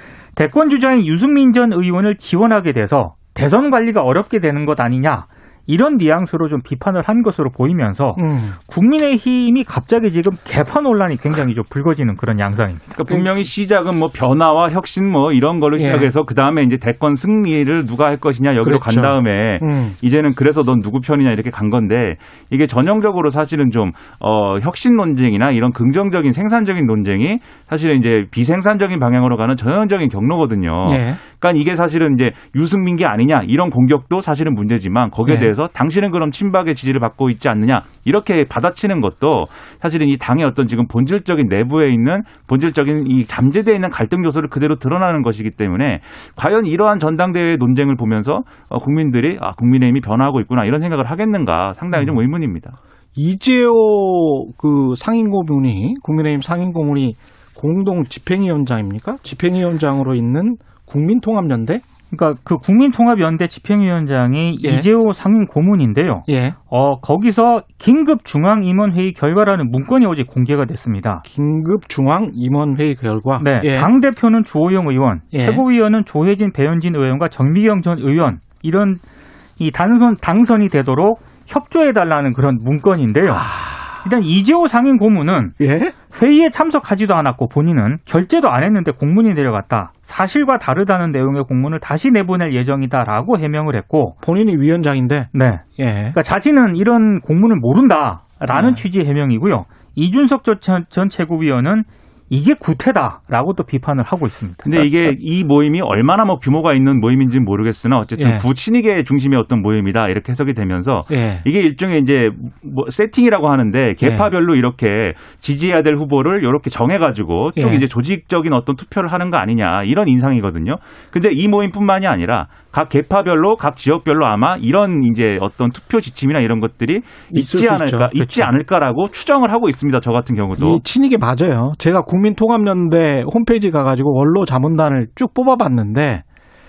대권 주자인 유승민 전 의원을 지원하게 돼서 대선 관리가 어렵게 되는 것 아니냐. 이런 뉘앙스로 좀 비판을 한 것으로 보이면서 음. 국민의힘이 갑자기 지금 개파 논란이 굉장히 좀 불거지는 그런 양상입니다. 그러니까 분명히 시작은 뭐 변화와 혁신 뭐 이런 걸로 예. 시작해서 그 다음에 이제 대권 승리를 누가 할 것이냐 여기로 그렇죠. 간 다음에 음. 이제는 그래서 넌 누구 편이냐 이렇게 간 건데 이게 전형적으로 사실은 좀 어, 혁신 논쟁이나 이런 긍정적인 생산적인 논쟁이 사실은 이제 비생산적인 방향으로 가는 전형적인 경로거든요. 예. 그러니까 이게 사실은 이제 유승민 게 아니냐 이런 공격도 사실은 문제지만 거기에 네. 대해서 당신은 그럼 친박의 지지를 받고 있지 않느냐 이렇게 받아치는 것도 사실은 이 당의 어떤 지금 본질적인 내부에 있는 본질적인 이 잠재되어 있는 갈등 요소를 그대로 드러나는 것이기 때문에 과연 이러한 전당대회 논쟁을 보면서 어, 국민들이 아 국민의힘이 변화하고 있구나 이런 생각을 하겠는가 상당히 좀 의문입니다. 이재호 그 상임고문이 국민의힘 상임고문이 공동 집행위원장입니까? 집행위원장으로 있는 국민통합연대? 그러니까 그 국민통합연대 집행위원장이 예. 이재호 상임 고문인데요. 예. 어, 거기서 긴급 중앙 임원 회의 결과라는 문건이 어제 공개가 됐습니다. 긴급 중앙 임원 회의 결과. 네. 예. 당 대표는 주호영 의원, 예. 최고위원은 조혜진, 배현진 의원과 정미경 전 의원 이런 이 당선 당선이 되도록 협조해 달라는 그런 문건인데요. 일단 이재호 상임 고문은 예? 회의에 참석하지도 않았고 본인은 결재도 안 했는데 공문이 내려갔다. 사실과 다르다는 내용의 공문을 다시 내보낼 예정이다라고 해명을 했고, 본인이 위원장인데. 네. 예. 그러니까 자신은 이런 공문을 모른다라는 네. 취지의 해명이고요. 이준석 전, 전 최고위원은 이게 구태다라고 또 비판을 하고 있습니다. 근데 이게 이 모임이 얼마나 뭐 규모가 있는 모임인지는 모르겠으나 어쨌든 예. 구친익의 중심의 어떤 모임이다 이렇게 해석이 되면서 예. 이게 일종의 이제 뭐 세팅이라고 하는데 개파별로 이렇게 지지해야 될 후보를 이렇게 정해가지고 쭉 예. 이제 조직적인 어떤 투표를 하는 거 아니냐 이런 인상이거든요. 근데 이 모임뿐만이 아니라 각 개파별로 각 지역별로 아마 이런 이제 어떤 투표 지침이나 이런 것들이 있지 수 않을까 있죠. 있지 그렇죠. 않을까라고 추정을 하고 있습니다. 저 같은 경우도. 이 친이게 맞아요. 제가 국민통합연대 홈페이지 가가지고 원로 자문단을 쭉 뽑아봤는데